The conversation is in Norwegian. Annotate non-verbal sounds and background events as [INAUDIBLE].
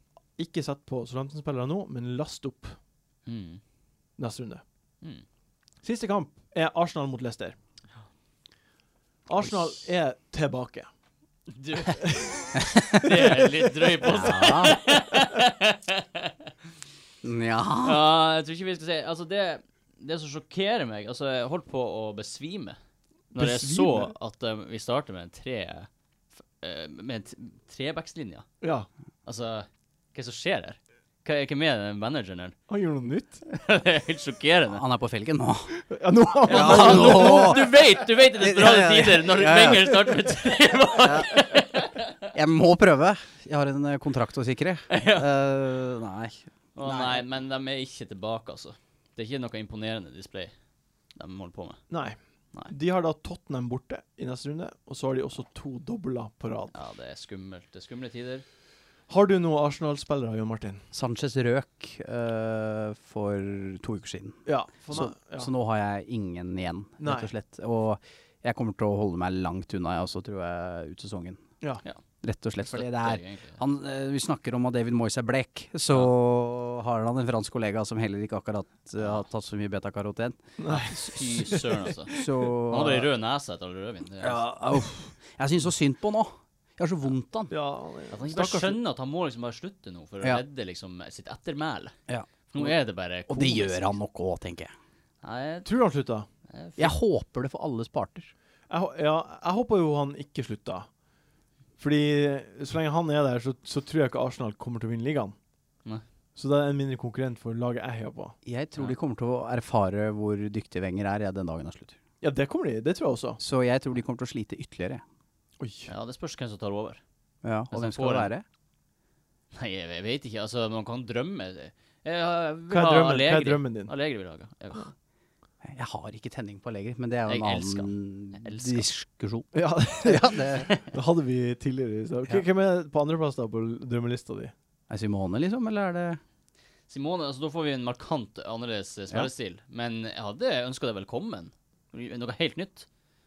ikke sett på Southampton-spillere nå, men last opp Mm. neste runde. Mm. Siste kamp er Arsenal mot Leicester. Arsenal er tilbake. Du. [LAUGHS] Det er litt drøy [LAUGHS] på Ja. Nja Ja, jeg tror ikke vi skal si Altså, det, det som sjokkerer meg Altså, jeg holdt på å besvime når jeg så Besvime? at eh, vi starter med en tre f- eh, Med en t- trebackslinje. Ja. Altså, hva er det som skjer her? Hva er ikke med den manageren her? [LAUGHS] Han gjør noe nytt. Det er helt sjokkerende. Han er på felgen nå. Ja, nå Ja, Ja, nå, nå- [LAUGHS] du vet du vet i desperate Ja, ja, ja. tider når Ja, ja. Wenger starter med [LAUGHS] tre bak. Jeg må prøve. Jeg har en eh, kontrakt å [LAUGHS] sikre. Eh, nei. Å nei, men de er ikke tilbake, altså. Det er ikke noe imponerende display de holder på med. Nei. Nei. De har da Tottenham borte i neste runde, og så har de også to dobler på rad. Ja, det er skummelt. Det er skumle tider. Har du noen Arsenal-spillere, Jon Martin? Sanchez røk eh, for to uker siden. Ja. Så, så nå har jeg ingen igjen, Nei. rett og slett. Og jeg kommer til å holde meg langt unna, jeg også, tror jeg, ut sesongen. Ja. Ja. Rett og slett. Fordi det Støtter er egentlig det. han, eh, Vi snakker om at David Moyes er blek, så har han en fransk kollega som heller ikke akkurat eh, har tatt så mye betakaroten. Fy søren, altså. Så [LAUGHS] Han har bare rød nese etter all rødvin. Det er- Ja, uff. Jeg syns så synd på han nå. Jeg har så vondt av han. ja, At han ikke bare skjønner at han må liksom bare slutte nå for å Ja. redde liksom sitt ettermæle. Ja. Nå er det bare Og det gjør han nok òg, tenker jeg. Nei, Tror du han slutta? jeg- Jeg håper det for alles parter. Jeg, hå- ja, jeg håper jo han ikke slutta. Fordi så lenge han er der, så, så tror jeg ikke Arsenal kommer til å vinne ligaen. Nei. Så det er en mindre konkurrent for laget jeg heier på. Jeg tror Ja. de kommer til å erfare hvor dyktige Wenger er ja, den dagen han slutter. Ja, det kommer de. Det tror jeg også. Så jeg tror de kommer til å slite ytterligere. Oi. Ja, det spørs hvem som tar over. Ja, Men og hvem så skal får det han- være? Nei, jeg, jeg vet ikke. Altså, man kan drømme. Jeg har- jeg vil Hva, er ha drømmen, hva er Allegri. drømmen din? Allegri vil jeg ha. Jeg, Jeg har ikke tenning på Allegri, men det er jo Jeg en elsker annen Jeg elsker han. diskusjon. [LAUGHS] Ja, [LAUGHS] ja, det det hadde vi tidligere i stad. Ja. Hvem- Hvem er på andreplass da på l- drømmelista di? Er Simone, liksom, eller er det Simone, altså da får vi en markant annerledes eh, spillestil. Men jeg hadde ønska det velkommen. Noe helt nytt.